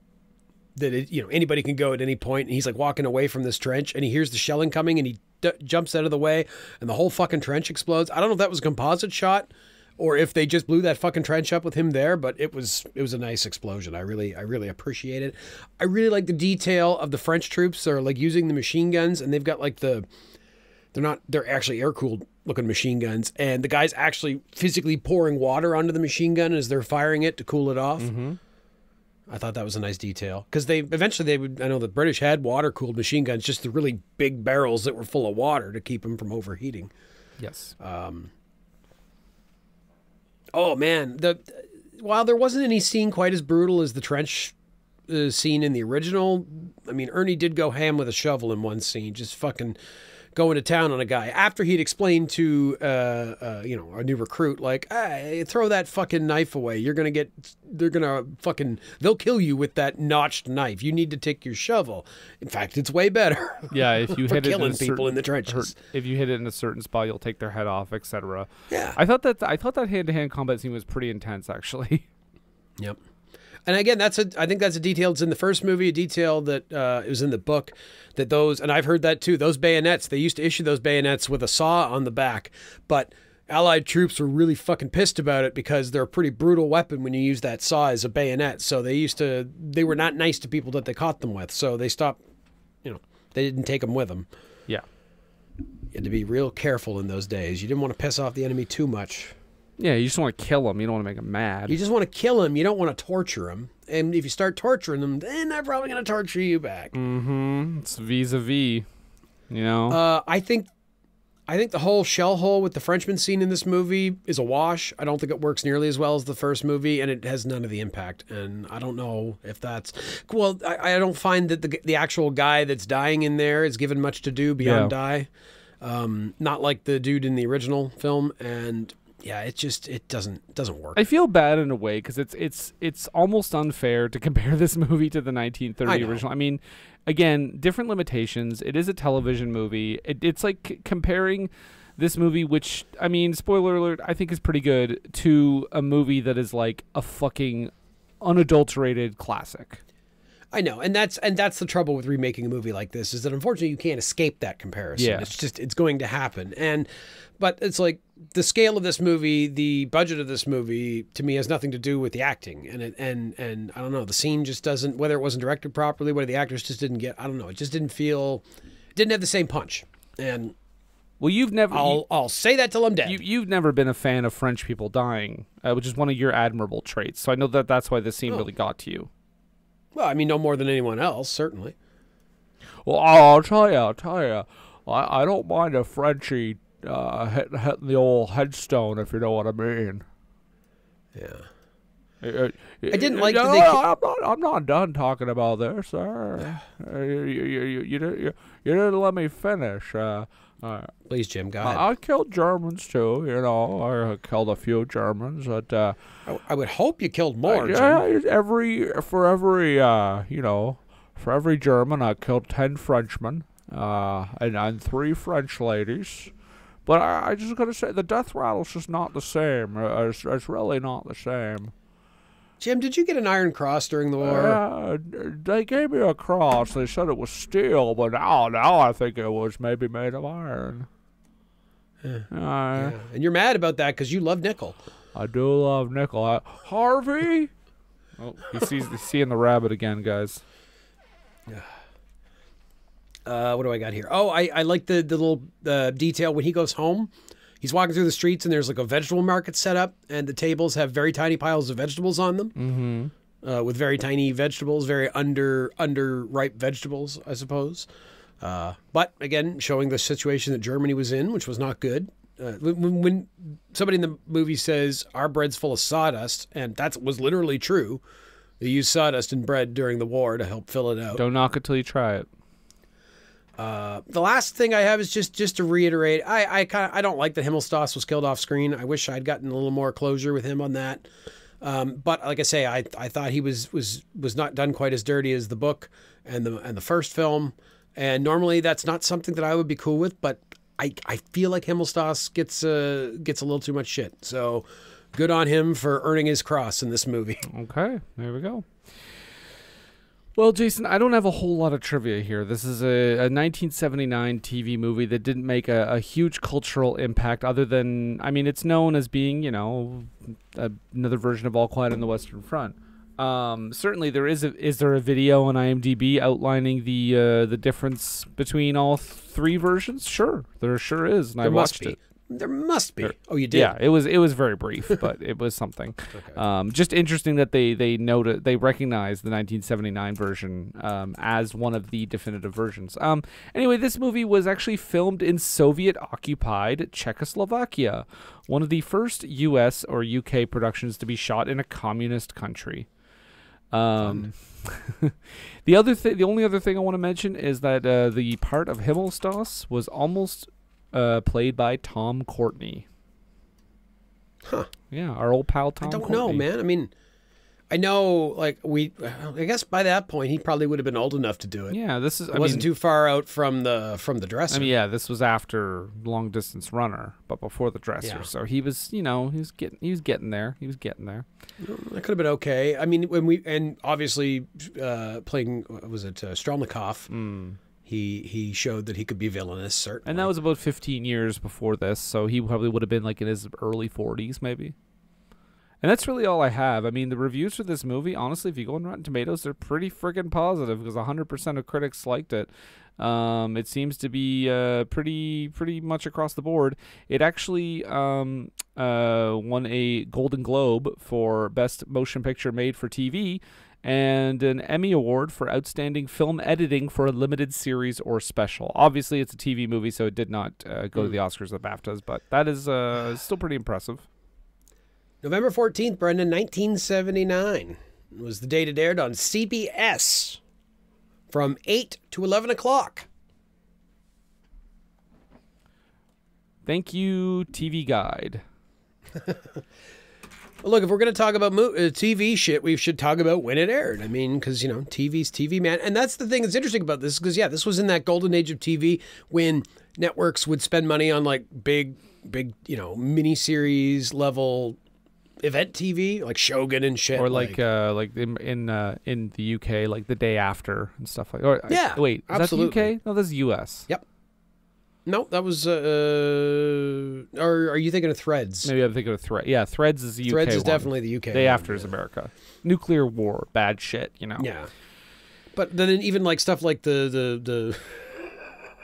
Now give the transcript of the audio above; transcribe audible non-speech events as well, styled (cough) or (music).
that it, you know anybody can go at any point, and he's like walking away from this trench, and he hears the shelling coming, and he d- jumps out of the way, and the whole fucking trench explodes. I don't know if that was a composite shot. Or if they just blew that fucking trench up with him there, but it was it was a nice explosion. I really I really appreciate it. I really like the detail of the French troops. They're like using the machine guns, and they've got like the they're not they're actually air cooled looking machine guns and the guy's actually physically pouring water onto the machine gun as they're firing it to cool it off mm-hmm. I thought that was a nice detail because they eventually they would i know the british had water cooled machine guns just the really big barrels that were full of water to keep them from overheating yes. Um, oh man the while there wasn't any scene quite as brutal as the trench uh, scene in the original i mean ernie did go ham with a shovel in one scene just fucking going to town on a guy after he'd explained to uh, uh, you know a new recruit like hey, throw that fucking knife away you're gonna get they're gonna fucking they'll kill you with that notched knife you need to take your shovel in fact it's way better (laughs) Yeah, if you hit it in killing people certain- in the trenches if you hit it in a certain spot, you'll take their head off, etc. Yeah. I thought that I thought that hand to hand combat scene was pretty intense, actually. (laughs) Yep. And again, that's a. I think that's a detail. It's in the first movie. A detail that uh, it was in the book. That those, and I've heard that too. Those bayonets. They used to issue those bayonets with a saw on the back, but Allied troops were really fucking pissed about it because they're a pretty brutal weapon when you use that saw as a bayonet. So they used to. They were not nice to people that they caught them with. So they stopped. You know, they didn't take them with them. yeah. You had to be real careful in those days. You didn't want to piss off the enemy too much. Yeah, you just want to kill them. You don't want to make them mad. You just want to kill them. You don't want to torture them. And if you start torturing them, then they're probably going to torture you back. mm-hmm. It's vis-a-vis. You know. Uh, I think, I think the whole shell hole with the Frenchman scene in this movie is a wash. I don't think it works nearly as well as the first movie, and it has none of the impact. And I don't know if that's well. I, I don't find that the the actual guy that's dying in there is given much to do beyond Yeah. die. Um, not like the dude in the original film, and yeah, it just it doesn't doesn't work. I feel bad in a way because it's it's it's almost unfair to (laughs) compare this movie to the 1930 I original. I mean, again, different limitations. It is a television movie. It, it's like c- comparing this movie, which I mean, spoiler alert, I think is pretty good, to a movie that is like a fucking unadulterated classic. I know, and that's and that's the trouble with remaking a movie like this is that unfortunately you can't escape that comparison. Yeah. It's just it's going to happen. And but it's like the scale of this movie, the budget of this movie to me has nothing to do with the acting. And it and and I don't know, the scene just doesn't whether it wasn't directed properly, whether the actors just didn't get I don't know, it just didn't feel didn't have the same punch. And Well, you've never I'll I'll say that till I'm dead. you, you've never been a fan of French people dying, uh, which is one of your admirable traits. So I know that that's why this Oh. scene really got to you. Well, I mean no more than anyone else, certainly. Well, I'll tell you, I'll tell you, I, I don't mind a Frenchie uh, hitting, hitting the old headstone, if you know what I mean. Yeah. I didn't like no, that they I'm not. I'm not done talking about this, sir. Uh, you, you, you, you, you, you didn't let me finish. Uh, uh, Please, Jim, go ahead. I, killed Germans too. You know, I killed a few Germans. But uh, I, I would hope you killed more, Jim. yeah, every for every uh, you know, for every German, I killed ten Frenchmen, uh, and, and three French ladies. But I, I just gotta say, the death rattle's just not the same. Uh, It's, it's really not the same. Jim, did you get an Iron Cross during the war? Uh, they gave me a cross. They said it was steel, but now, now I think it was maybe made of iron. Uh, Yeah. And you're mad about that because you love nickel. I do love nickel. I, Harvey. Oh, he sees he's seeing the rabbit again, guys. (sighs) Uh, what do I got here? Oh, I, I like the, the little uh, detail when he goes home. He's walking through the streets and there's like a vegetable market set up, and the tables have very tiny piles of vegetables on them. Mm-hmm. Uh, with very tiny vegetables, very under under ripe vegetables, I suppose. Uh, but again, showing the situation that Germany was in, which was not good. Uh, when, when somebody in the movie says our bread's full of sawdust, and that was literally true, they used sawdust in bread during the war to help fill it out. Don't knock it till you try it. The last thing I have is just just to reiterate. I I kind of I don't like that Himmelstoss was killed off screen. I wish I'd gotten a little more closure with him on that. Um, but like I say, I I thought he was was was not done quite as dirty as the book and the and the first film. And normally that's not something that I would be cool with. But I I feel like Himmelstoss gets uh gets a little too much shit. So good on him for earning his cross in this movie. Okay, there we go. Well, Jason, I don't have a whole lot of trivia here. This is a, a 1979 TV movie that didn't make a, a huge cultural impact, other than, I mean, it's known as being, you know, a, another version of All Quiet on the Western Front. Um, certainly, there is a is there a video on IMDb outlining the uh, the difference between all three versions? Sure, there sure is, and I There must watched it. There must be. Oh, you did. Yeah, it was it was very brief, (laughs) but it was something. Um, just interesting that they they noted they recognized the 1979 version um, as one of the definitive versions. Um, anyway, this movie was actually filmed in Soviet-occupied Czechoslovakia, one of the first U.S. or U.K. productions to be shot in a communist country. Um, (laughs) the other thing, the only other thing I want to mention is that uh, the part of Himmelstoss was almost uh, played by Tom Courtenay. Huh. Yeah, our old pal Tom. I don't Courtenay. know, man. I mean, I know, like we. I guess by that point he probably would have been old enough to do it. Yeah, this is. I it wasn't mean, too far out from the from the dresser. I mean, yeah, this was after long distance runner, but before the dresser. Yeah. So he was, you know, he was getting, he was getting there. He was getting there. that could have been okay. I mean, when we and obviously uh, playing was it uh, Strelnikov? He he showed that he could be villainous. Certainly. And that was about 15 years before this, so he probably would have been like in his early 40s, maybe. And that's really all I have. I mean, the reviews for this movie, honestly, if you go on Rotten Tomatoes, they're pretty friggin' positive because 100% of critics liked it. Um, it seems to be uh, pretty pretty much across the board. It actually um, uh, won a Golden Globe for Best Motion Picture Made for TV and an Emmy Award for Outstanding Film Editing for a Limited Series or Special. Obviously, it's a TV movie, so it did not uh, go to the Oscars or the BAFTAs, but that is uh, still pretty impressive. November fourteenth, Brendan, nineteen seventy nine was the date it aired on CBS from eight to eleven o'clock. Thank you, TV Guide. (laughs) Look, if we're going to talk about mo- uh, TV shit, we should talk about when it aired. I mean, because, you know, TV's TV, man. And that's the thing that's interesting about this, because, yeah, this was in that golden age of TV when networks would spend money on, like, big, big, you know, miniseries level event TV, like Shogun and shit. or like uh like in in, uh, in the UK like the day after and stuff like or Yeah, wait is absolutely. that the UK no that's US Yep. No, that was. Uh, or are you thinking of Threads? maybe I'm thinking of Thread yeah Threads is the UK Threads is one. definitely the UK. day one, after is. America nuclear war bad shit you know Yeah. But then even like stuff like the the the